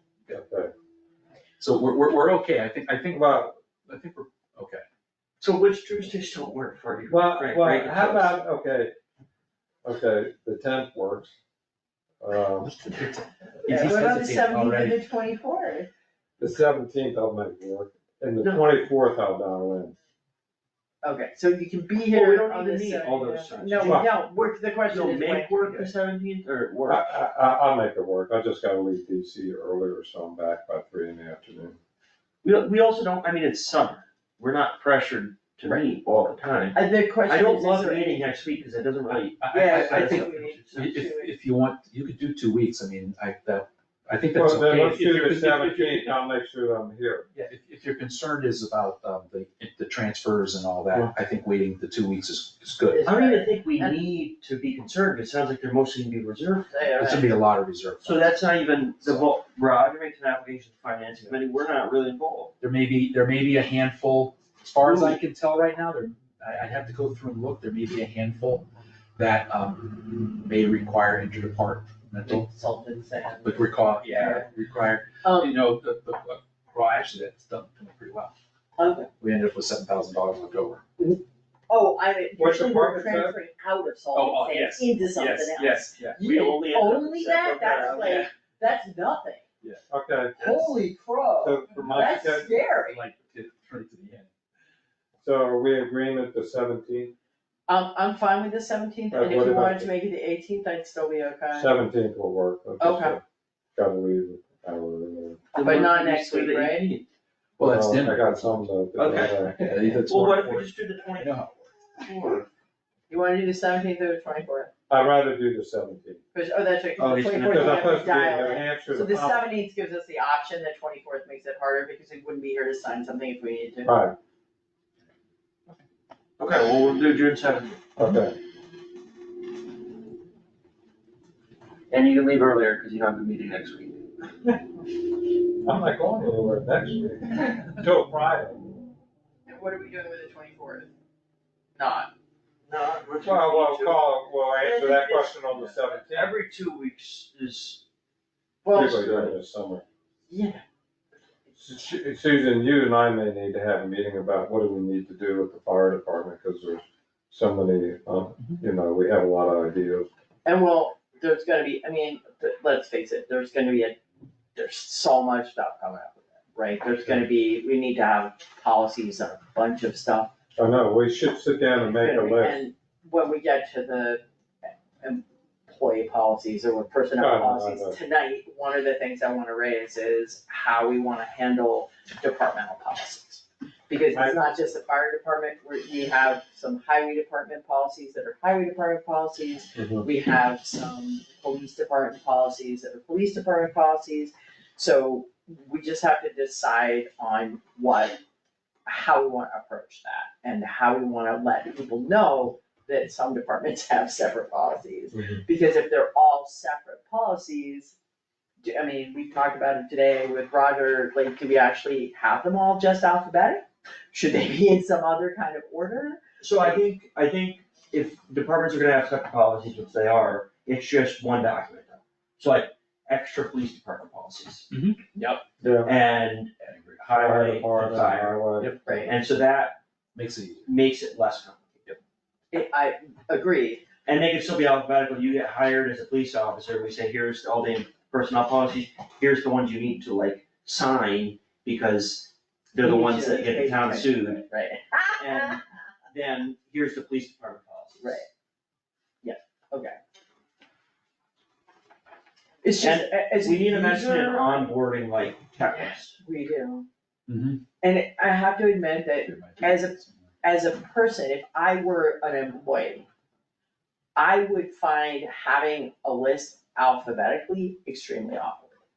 So we're, we're, we're okay, I think, I think, well, I think we're, okay. So which Tuesdays don't work for you? Well, Frank, break well, it how to us. about, okay, okay, the tenth works. Um, He just What about the hesitated seventeenth already. and the twenty-fourth? the seventeenth I'll make work, and the No. twenty-fourth I'll dial in. Okay, so you can be Well, we don't here on need the to seventh. say, No, yeah. No, we we Well- don't, work, the question You'll is make work the seventeenth or I, work? I, I- I'll make it work, I just gotta leave DC earlier, so I'm back by three in the afternoon. We, we also don't, I mean, it's summer, we're not pressured to meet all the time. Uh, The question is. I don't is love there any- meeting next week, cause it doesn't really, I, Yeah, I, I think, we need to do if, it. if you want, you could do two weeks, I mean, I, that, I think that's Well, okay. then let's If you're- do the if you're- if you're- seventeenth, I'll make sure I'm here. Yeah, if, if your concern is about, um, the, the transfers and all that, I think waiting the two weeks is, is good. Is- I don't even think we And- need to be concerned, it sounds like they're mostly gonna be reserved. It should be a lot of reserve. So that's not even, the, vo- Roger makes an application to finance committee, we're not really involved. There may be, there may be a handful, as far as I can tell right now, there, I, I'd have to go through and look, there may be a handful that, um, may require interdepartmental, Consultants and. but recall, yeah, require, you Um, know, the, the, uh, well, actually, that's done pretty well. okay. We ended up with seven thousand dollars left over. uh, oh, I, mean, What's the we part were with that? transferring out of Oh, oh, Salted yes, Sands into something else. yes, yeah. We only end up with Only seven that, that's thousand. like, that's nothing, Okay, holy crow, so for my, that's scary. Like, it turned to the end. so are we agreement the seventeenth? Um, I'm fine with the seventeenth, Right, and if what you about wanted to the- make it the eighteenth, I'd still be okay. Seventeenth will work, I just Okay. gotta leave an hour earlier. The But not one next thing week, that you right? need. Well, that's Well, dinner. I got something to. Okay. Yeah, that's Well, more what if we important. just do the I twenty know how it works. four? You wanna do the seventeenth or the twenty-fourth, I'd rather do the seventeenth. cause, oh, that's right, Oh, the he's gonna- twenty-fourth, Because you I'm supposed have to to be in dial New in. Hampshire. So the the Oh. following- seventeenth gives us the option, the twenty-fourth makes it harder, because we wouldn't be here to sign something if we needed to. Right, Okay, well, we'll do June seventh, okay, and you can leave earlier, cause you don't have a meeting next week. I'm not going anywhere next week, till Friday. And what are we doing with the twenty-fourth? Not. No, we're. Well, we'll two- call, we'll answer that question on the seventeenth. Every two weeks is, Well, Yes. Usually during the summer. yeah, Su- Susan, you and I may need to have a meeting about what do we need to do with the fire department, because there's so many, um, Mm-hmm. you know, we have a lot of ideas. and well, there's gonna be, I mean, th- let's face it, there's gonna be a, there's so much stuff coming up with that, right? There's gonna be, we need to have policies on a bunch of stuff. I know, we should sit down and make a list. And when we get to the employee policies or personnel Right, right, policies right. tonight, one of the things I wanna raise is how we wanna handle departmental policies. Because I- it's not just the fire department, we, we have some highway department policies that are highway department policies. Mhm. We have some police department policies that are police department policies. So we just have to decide on what, how we wanna approach that and how we wanna let people know that some departments have separate policies. Mhm. Because if they're all separate policies, do- I mean, we talked about it today with Roger, like, do we actually have them all just alphabetic? Should they be in some other kind of order? so I think, I think if departments are gonna have separate policies, which they are, it's just one document. though. So like, extra police department policies, Yeah. and Fire highway, and department, fire, highway. Yep. Right. and so that Makes it easier. makes it less complicated. I- I agree, And they can still be alphabetical, you get hired as a police officer, we say, here's all the personnel policies, here's the ones you need to like sign, because they're the ones that get the town sued, right? and then here's the police department policies. Right. It's just, as We need a mention in onboarding like checklist. We do, Mhm. and I have to admit that As a- as a person, if I were an employee, I would find having a list alphabetically extremely awkward.